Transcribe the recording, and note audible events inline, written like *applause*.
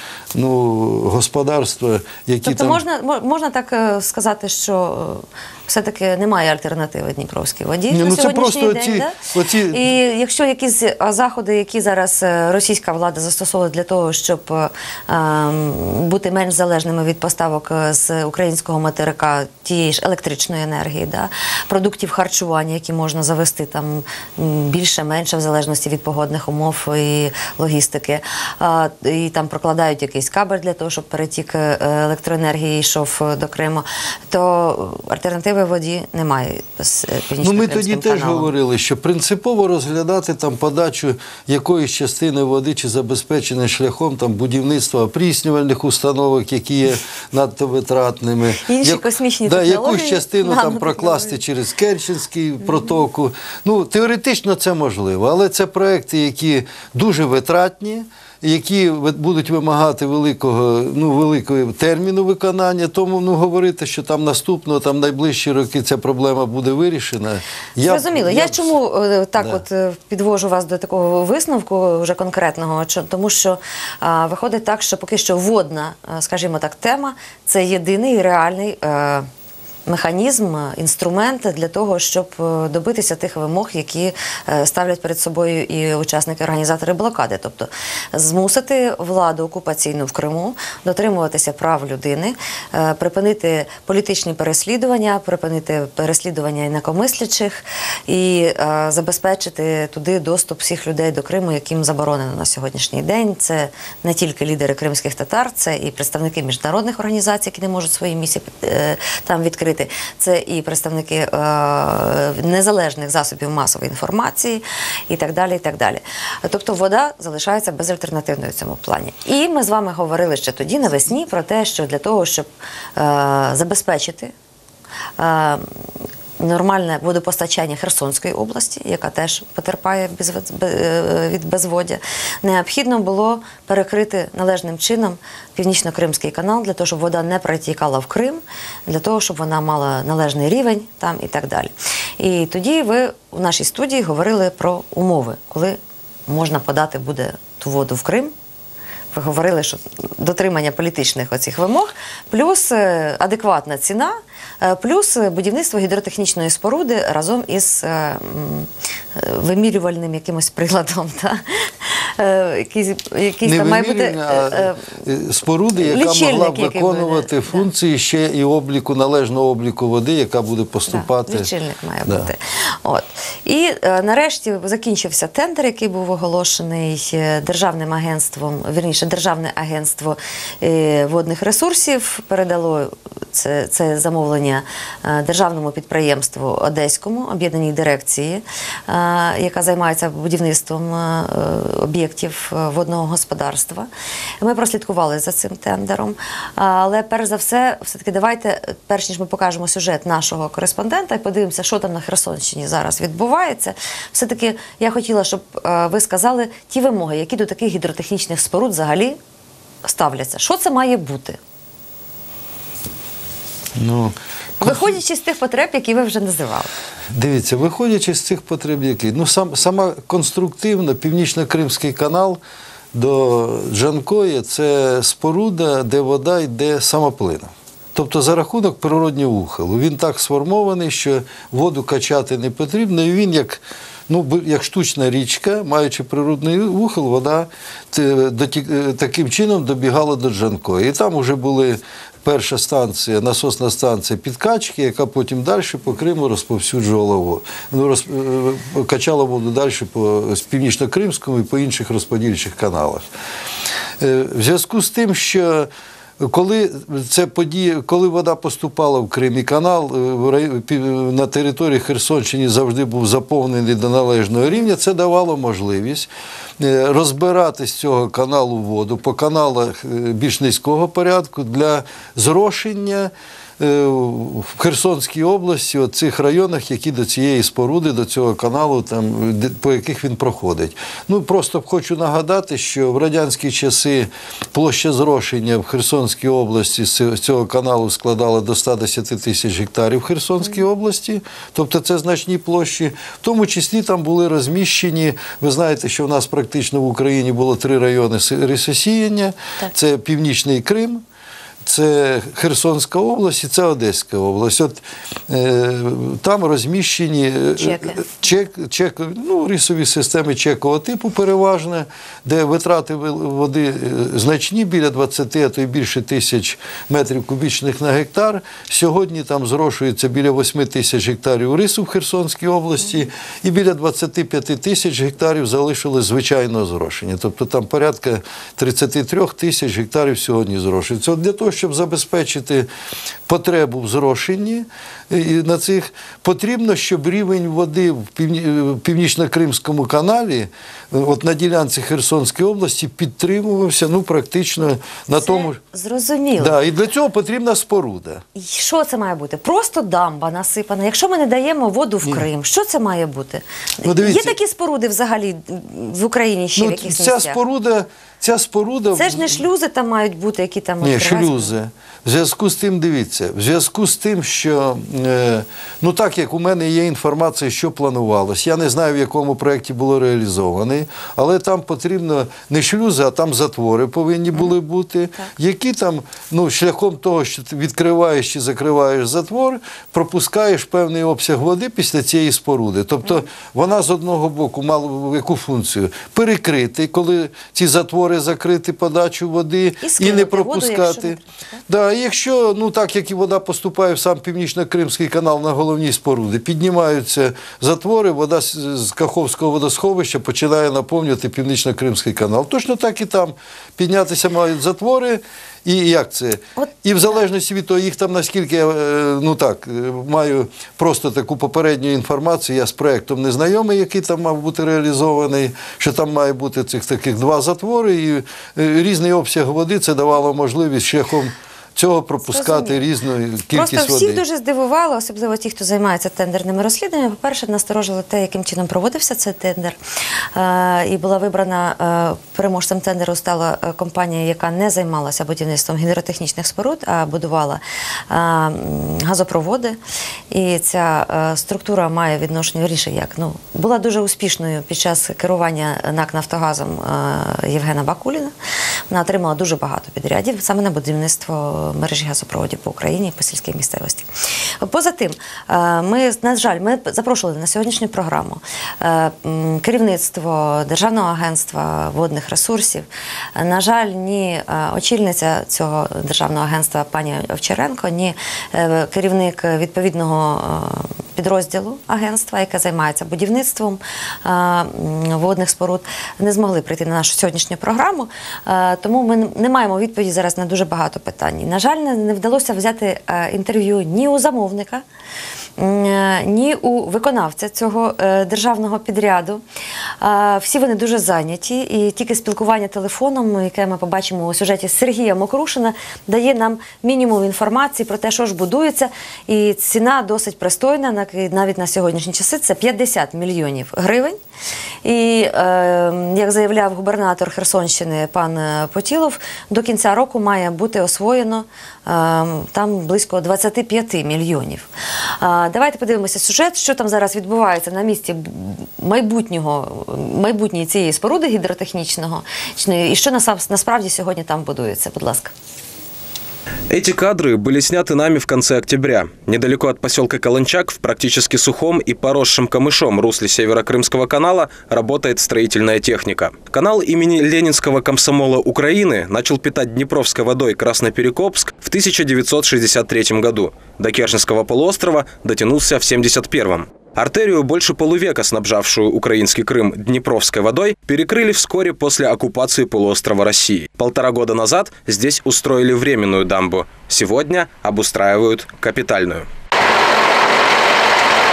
ну, господарства, які Тобто там. можна, мо- можна так е, сказати, що е, все-таки немає альтернативи Дніпровській воді Ні, на ну це сьогоднішній просто день. оці- да? оці- І якщо якісь заходи, які зараз е, російська влада застосовує для того, щоб е, ем, бути менш залежними від поставок е, з українського материка тієї ж електричної енергії, да? продуктів харчування, які можна завести там м, більше-менше в залежності від погодних умов і логістики, а, і там прокладають якийсь кабель для того, щоб перетік е, електроенергії йшов е, до Криму, то альтернативи воді немає з е, Ну, ми тоді Північно-Кримським теж говорили, що принципово розглядати там подачу якоїсь частини води чи забезпечення шляхом там будівництва опріснювальних установок, які є надто витратними. Інші космічні да, технології, якусь частину там прокласти через Керченський протоку. Ну, теоретично це можливо, але це проекти, які дуже витратні. Які будуть вимагати великого, ну, великого терміну виконання, тому ну, говорити, що там наступного, там найближчі роки ця проблема буде вирішена. Я Зрозуміло. Я, б- чому е, так Да. от е, підвожу вас до такого висновку вже конкретного, тому що а, виходить так, що поки що водна, е, скажімо так, тема це єдиний реальний. Е, Механізм, е, інструмент для того, щоб е, добитися тих вимог, які е, ставлять перед собою і учасники організатори блокади, тобто змусити владу окупаційну в Криму дотримуватися прав людини, припинити політичні переслідування, припинити переслідування інакомислячих і забезпечити туди доступ всіх людей до Криму, яким заборонено на сьогоднішній день. Це не тільки лідери кримських татар, це і представники міжнародних організацій, які не можуть свої місії там відкрити. Це і представники е, незалежних засобів масової інформації, і так далі. І так далі. Тобто вода залишається безальтернативною в цьому плані. І ми з вами говорили ще тоді навесні про те, що для того, щоб е, забезпечити. е, Нормальне водопостачання Херсонської області, яка теж потерпає від безводдя, необхідно було перекрити належним чином північно-кримський канал для того, щоб вода не протікала в Крим, для того, щоб вона мала належний рівень там і так далі. І тоді ви в нашій студії говорили про умови, коли можна подати буде ту воду в Крим. Ви говорили, що дотримання політичних оцих вимог, плюс е, адекватна ціна, е, плюс будівництво гідротехнічної споруди разом із е, вимірювальним якимось приладом. *laughs* Та? Е, якийсь не там має бути е, е, споруди, яка могла б виконувати буде, да. функції ще і обліку, належного обліку води, яка буде поступати. Да, лічильник має Да. бути. От. І нарешті закінчився тендер, який був оголошений державним агентством, вірніше, Державне агентство водних ресурсів передало це, це замовлення державному підприємству Одеському об'єднаній дирекції, яка займається будівництвом е, об'єктів е, водного господарства. Ми прослідкували за цим тендером. Але перш за все, все-таки давайте, перш ніж ми покажемо сюжет нашого кореспондента і подивимося, що там на Херсонщині зараз відбувається. Все-таки я хотіла, щоб е, ви сказали ті вимоги, які до таких гідротехнічних споруд взагалі ставляться. Що це має бути? Ну, Виходячи з тих потреб, які ви вже називали. Дивіться, виходячи з цих потреб, які ну сам сама конструктивна північно-кримський канал до Джанкої це споруда, де вода йде самоплином. Тобто за рахунок природнього ухилу. Він так сформований, що воду качати не потрібно, і він як ну, як штучна річка, маючи природний вухол, вода доті- е, таким чином добігала до Джанкої. І там вже були перша станція, насосна станція підкачки, яка потім далі по Криму розповсюджувала воду. Ну, роз, е, качала воду далі по північно-кримському і по інших розподільчих каналах. Е, В зв'язку з тим, що коли це подія, коли вода поступала в Крим і канал е, на території Херсонщини завжди був заповнений до належного рівня, це давало можливість е, розбирати з цього каналу воду по каналах е, більш низького порядку для зрошення е, в Херсонській області, от цих районах, які до цієї споруди, до цього каналу, там, по яких він проходить. Ну, просто хочу нагадати, що в радянські часи площа зрошення в Херсонській області з цього каналу складала до 110 тисяч гектарів в Херсонській області, тобто це значні площі. В тому числі там були розміщені, ви знаєте, що в нас практично в Україні було три райони с- це Північний Крим. Це Херсонська область і це Одеська область. От, е, там розміщені е, Чеки. чек, чек, ну, рисові системи чекового типу переважно, де витрати води е, значні, біля 20, а то й більше тисяч метрів кубічних на гектар. Сьогодні там зрошується біля 8 тисяч гектарів рису в Херсонській області, і біля 25 тисяч гектарів залишилось звичайного зрошення. Тобто там порядка 33 тисяч гектарів сьогодні зрошується. От для того, щоб забезпечити потребу в зрошенні на цих, потрібно, щоб рівень води в північно-кримському каналі, от на ділянці Херсонської області, підтримувався ну, практично на Це тому. зрозуміло. Да, і для цього потрібна споруда. І Що це має бути? Просто дамба насипана. Якщо ми не даємо воду в Крим, що це має бути? Ну. Є такі споруди взагалі в Україні ще в Ну, якихось ця місцях? споруда, ця споруда Це ж не шлюзи там мають бути, які там Ні, шлюзи. В зв'язку з тим, дивіться, в зв'язку з тим, що е, ну так як у мене є інформація, що планувалось, я не знаю, в якому проєкті було реалізований, але там потрібно не шлюзи, а там затвори повинні були бути, які там ну, шляхом того, що ти відкриваєш чи закриваєш затвор, пропускаєш певний обсяг води після цієї споруди. Тобто вона з одного боку мала яку функцію? Перекрити, коли ці затвори закрити подачу води І і, не не воду, пропускати. якщо? Да, якщо, ну так як і вода поступає в сам північно-кримський канал на головні споруди, піднімаються затвори, вода з Каховського водосховища починає наповнювати північно-кримський канал. Точно так і там піднятися мають затвори. І як це? От, і в залежності від того, їх там наскільки я е, ну так, е, маю просто таку попередню інформацію, я з проєктом не знайомий, який там мав бути реалізований, що там має бути цих таких два затвори, і е, різний обсяг води це давало можливість шляхом цього пропускати Зрозуміло. різну кількість Просто води. всіх дуже здивувало, особливо ті, хто займається тендерними розслідуваннями. По-перше, насторожило те, яким чином проводився цей тендер. Е, і була вибрана е, переможцем тендеру стала е, компанія, яка не займалася будівництвом гідротехнічних споруд, а будувала газопроводи. І ця структура має відношення вірніше, як ну була дуже успішною під час керування НАК Нафтогазом Євгена Бакуліна. Вона отримала дуже багато підрядів саме на будівництво мережі газопроводів по Україні і по сільській місцевості. Поза тим, е, ми, на жаль, ми запрошували на сьогоднішню програму е, керівництво Державного агентства водних ресурсів. На жаль, ні е, очільниця цього державного агентства пані Овчаренко, ні керівник відповідного підрозділу агентства, яке займається будівництвом водних споруд, не змогли прийти на нашу сьогоднішню програму. Тому ми не маємо відповіді зараз на дуже багато питань. Жаль, не вдалося взяти е, інтерв'ю ні у замовника, е, ні у виконавця цього е, державного підряду. Всі вони дуже зайняті, і тільки спілкування телефоном, яке ми побачимо у сюжеті Сергія Мокрушина, дає нам мінімум інформації про те, що ж будується. І ціна досить пристойна, на- навіть на сьогоднішні часи це 50 мільйонів гривень. І як заявляв губернатор Херсонщини пан Потілов, до кінця року має бути освоєно там близько 25 мільйонів. Давайте подивимося сюжет, що там зараз відбувається на місці майбутнього майбутньої цієї споруди гідротехнічного і що насправді сьогодні там будується. Будь ласка. Эти кадры были сняты нами в конце октября. Недалеко от поселка Каланчак, в практически сухом и поросшем камышом русле Северо-Крымского канала работает строительная техника. Канал имени Ленинского комсомола Украины начал питать Днепровской водой Красноперекопск в 1963 году. До Керченского полуострова дотянулся в 1971 Артерию, больше полувека снабжавшую украинский Крым Днепровской водой, перекрыли вскоре после оккупации полуострова России. Полтора года назад здесь устроили временную дамбу. Сегодня обустраивают капитальную.